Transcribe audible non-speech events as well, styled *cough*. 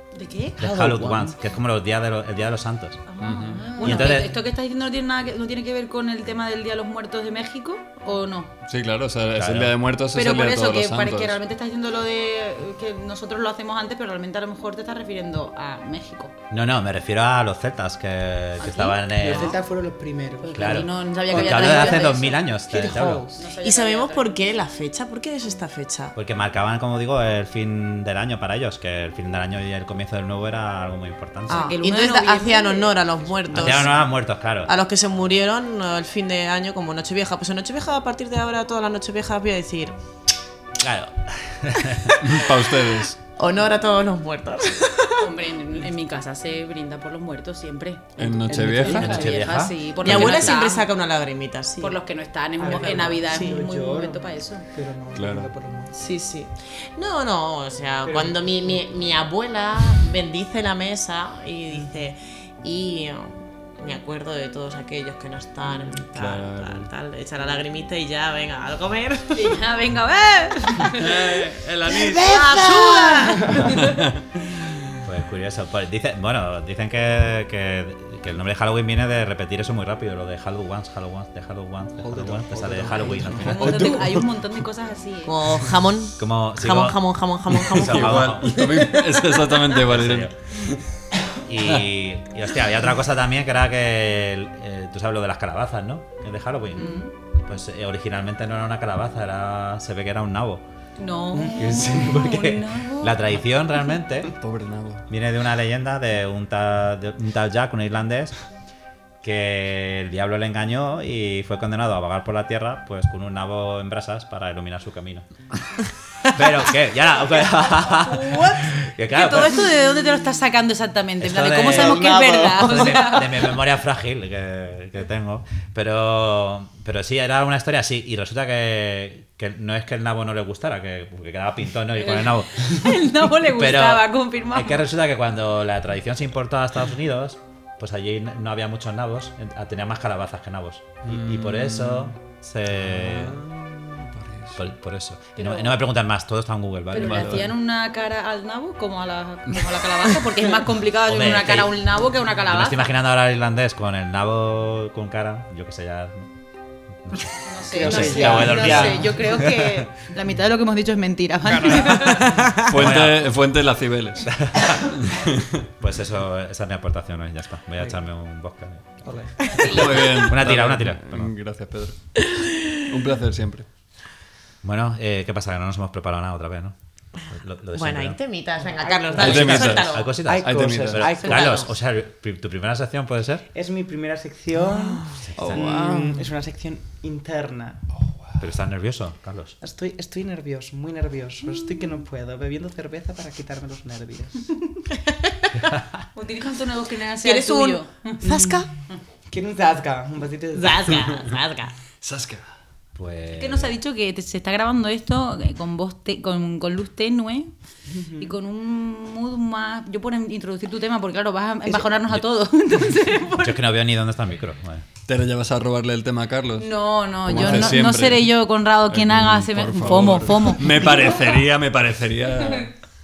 ¿De qué? De Hallowed Ones, Ah. que es como los días de los- el Día de los Santos. Bueno, Y entonces- ¿esto que estás diciendo no tiene, nada que, no tiene que ver con el tema del Día de los Muertos de México o no? Sí, claro, o sea, es Claro. el día de muertos, es Pero el día por de eso, todos que, los para, santos. que realmente estás diciendo lo de eh, que nosotros lo hacemos antes, pero realmente a lo mejor te estás refiriendo a *laughs* México. No, no, me refiero a los celtas que, que estaban en. Los celtas fueron los primeros. Porque Claro. aquí no, no sabía que Porque había hablo de hace tradición 2000 eso. años, te, Hit te hablo. No holes. sabía ¿Y que sabemos había por qué la fecha? ¿Por qué es esta fecha? Porque marcaban, como digo, el fin del año para ellos, que el fin del año y el comienzo del nuevo era algo muy importante. Ah, que el y uno de entonces noviembre- hacían honor a los muertos. Hacían honor a los muertos, claro. A los que se murieron no, el fin de año como Nochevieja. Pues en Nochevieja, a partir de ahora, todas las Nocheviejas voy a decir Claro. *laughs* para ustedes. honor a todos los muertos. Hombre, en, en mi casa se brinda por los muertos siempre. En Nochevieja. En Nochevieja. Nochevieja, sí. *laughs* Por Mi los que abuela no siempre están, saca una lagrimita, sí. Por los que no están, es A un- ver, en Navidad sí. es un muy buen Lloro, momento para eso. Pero no, Claro. venga por amor. Sí, sí. No, no, o sea, cuando mi, mi, mi abuela bendice la mesa y dice, y oh, me acuerdo de todos aquellos que no están, tal, Claro. tal, tal, echa la lagrimita y ya, venga, al comer. *laughs* Y *laughs* ya, venga, a ver. Eh, el anís. Pues curioso. Pues dice, bueno, dicen que, que- que el nombre de Halloween viene de repetir eso muy rápido, lo de Halloween once, Halloween once, de Halloween once, de Halloween once, te sale Halloween al Hay un final. montón de, hay un montón de cosas así. ¿eh? Como jamón. Como, sí, jamón, como- jamón, jamón, *laughs* jamón, jamón, Sí, jamón. Igual, lo mismo, *laughs* es exactamente *laughs* igual. en Irene. serio. Y, y, hostia, había otra cosa también que era que el- eh, tú sabes lo de las calabazas, ¿no? Que es de Halloween. Mm. Pues eh, originalmente no era una calabaza, era se ve que era un nabo. No. *laughs* Porque no. la tradición realmente Pobre nabo. Viene de una leyenda de un tal, de un tal Jack, un irlandés, que el diablo le engañó y fue condenado a vagar por la tierra pues con un nabo en brasas para iluminar su *laughs* camino. Pero que, ya, pero- *laughs* que Que claro, todo pues, esto de dónde te lo estás sacando exactamente. En esto plan, de ¿cómo de- sabemos que es verdad? esto *laughs* O de, sea, mi- de mi memoria frágil que, que tengo. Pero, pero sí, era una historia así. Y resulta que, que no es que el nabo no le gustara, que, porque quedaba pintón ¿no? y con el *laughs* nabo. el nabo le Pero gustaba, confirmamos. Es que resulta que cuando la tradición se importó a Estados Unidos, pues allí n- no había muchos nabos, en- a- tenía más calabazas que nabos. Y, y Mm. por eso se. Por, por eso. Y no, Ah, Pero- no me preguntan más, todo está en Google, ¿vale? Pero le Vale, vale. hacían una cara al nabo como a la, como a la calabaza, porque es más complicado hacer Hombre, una cara a que- un nabo que a una Yo me estoy calabaza. imaginando ahora al irlandés con el nabo con cara, yo que sé, ya. No sé, no no sé, sé, ya voy no dormida. sé, Yo creo que la mitad de lo que hemos dicho es mentira. ¿vale? *laughs* Fuente, fuente las cibeles. Pues eso, esa es mi aportación hoy, ya está. Voy a echarme un vodka. Ole. Muy bien. Una tira, una tira. Mm, Gracias, Pedro. Un placer siempre. Bueno, eh, ¿qué pasa? Que no nos hemos preparado nada otra vez, ¿no? Lo- lo de Bueno, siempre, hay ¿no? temitas, venga, Carlos, Hay dale, temitas. suéltalo. Hay cositas. Hay Ahí te miras. cosas, hay Pero, Carlos, cosas. o sea, pri- tu primera sección puede ser. Es mi primera Ah, sección. Mm, Es una sección interna. Pero estás nervioso, Carlos. Estoy, estoy nervioso, muy nervioso. Estoy que no puedo. Bebiendo cerveza para quitarme los nervios. *laughs* Utiliza un tono de voz que nada sea ¿Quieres tuyo. un zasca? ¿Quién es Zasca? Un vasito de Zasca, zasca. Saskia. Pues. Que nos ha dicho que te- se está grabando esto eh, con voz te- con, con luz tenue y con un mood más. Yo por en- introducir tu tema, porque claro, vas a embajonarnos a *laughs* todos. Entonces, por- Yo es que no veo ni dónde está el micro. Vale. ¿Te ya vas a robarle el tema a Carlos? no, no, Pues, Como yo haces no, no siempre. seré yo, Conrado, quien Mm, haga seme- por FOMO, favor. *laughs* FOMO. Me parecería, me parecería.